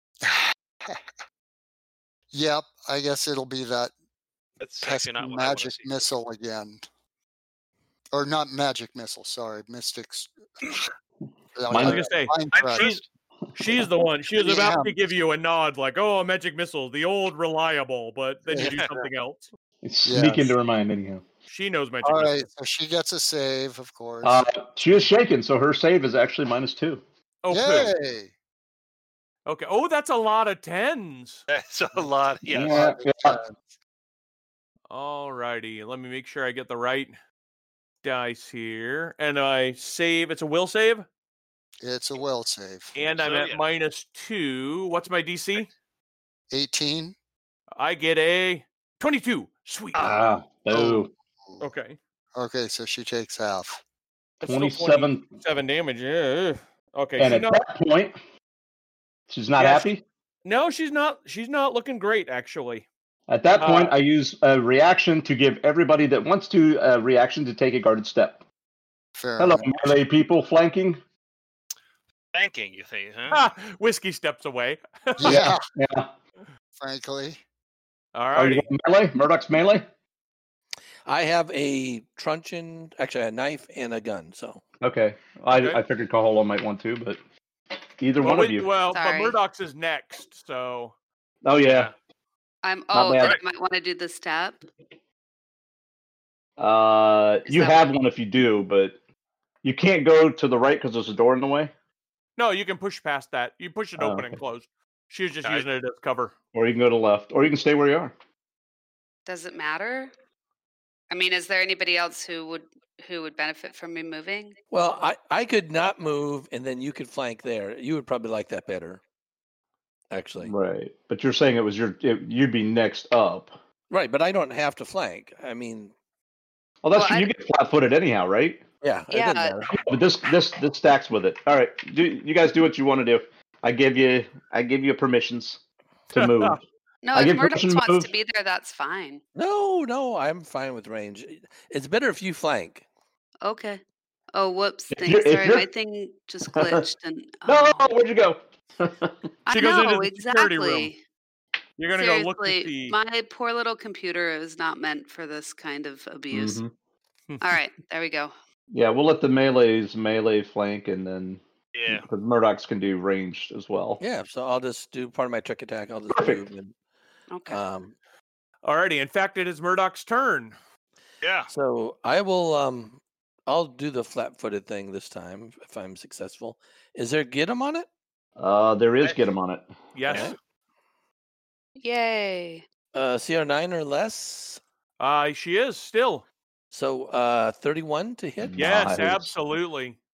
yep, I guess it'll be that That's pesky actually not what I want to magic see. missile again, or not magic missile. Sorry, mystics. uh, I was Mine- gonna say Mind I'm Thrust. trust- she's the one. She was about Yeah. to give you a nod, like, "Oh, magic missile, the old reliable," but then you do Yeah. something else. It's sneaking Yes. to remind anyhow. She knows magic. All missile. right, so she gets a save, of course. Uh, she is shaken, so her save is actually minus two. Oh, poo. Yay! okay. Oh, that's a lot of tens. That's a lot. Yes. Yeah, yeah. Uh, Alrighty, let me make sure I get the right dice here. And I save. It's a will save, It's a will save. and I'm So, at yeah. minus two. What's my DC? 18. I get a twenty-two. Sweet. Ah, boo. Okay. Okay, so she takes half. That's still 27. 27 damage. Yeah. Okay. And she at not- that point, she's not Yeah, she- happy. no, she's not. She's not looking great, actually. At that point, Uh, I use a reaction to give everybody that wants to a reaction to take a guarded step. Fair Hello, enough. melee people flanking. Banking, you think, huh? Ah, whiskey steps away. Yeah, Yeah. frankly. All Are right. Oh, you going melee? Murdoch's melee? I have a truncheon, actually a knife and a gun. So Okay. I, Okay. I figured Kaholo might want to, but either Well, one of we- you. well but Sorry. Murdoch's is next, so oh, yeah. I'm. Oh, bad. then I might want to do the step. Uh, Is you that have what- one if you do, but you can't go to the right because there's a door in the way, no, you can push past that. You push it Oh, open and okay. close. She was just I- using it as cover. or you can go to the left, or you can stay where you are. Does it matter? I mean, is there anybody else who would who would benefit from me moving? well, I I could not move, and then you could flank there. You would probably like that better, actually. Right, Right. But you're saying it was your, it, you'd be next up. but I don't have to flank. I mean, Oh, that's Well, true. I you get flat footed anyhow, right? yeah, it Yeah. doesn't matter. But this this this stacks with it. All right, do you guys do what you want to do? I give you I give you permissions to move. Oh. No, I if give Murdoch permission to wants to move. be there, that's fine. No, no, I'm fine with range. It's better if you flank. Okay. Oh, whoops! If Thing. you're- if Sorry, my you're- thing just glitched, and no, oh. where'd you go? She I goes know into the security exactly. room. You're gonna Seriously, go look to see. my poor little computer is not meant for this kind of abuse. Mhm. All right, there we go. Yeah, we'll let the melees melee flank, and then Yeah. because Murdoch's can do ranged as well. Yeah, so I'll just do part of my trick attack. I'll just Perfect. move. Okay. And, um, Alrighty. In fact, it is Murdoch's turn. Yeah. so I will. Um, I'll do the flat-footed thing this time if I'm successful. Is there get 'em on it? Uh, there is get him on it. Yes. Alright. Yay. Uh, CR nine or less. Uh, she is still. So uh, 31 to hit. Yes, Nice. absolutely.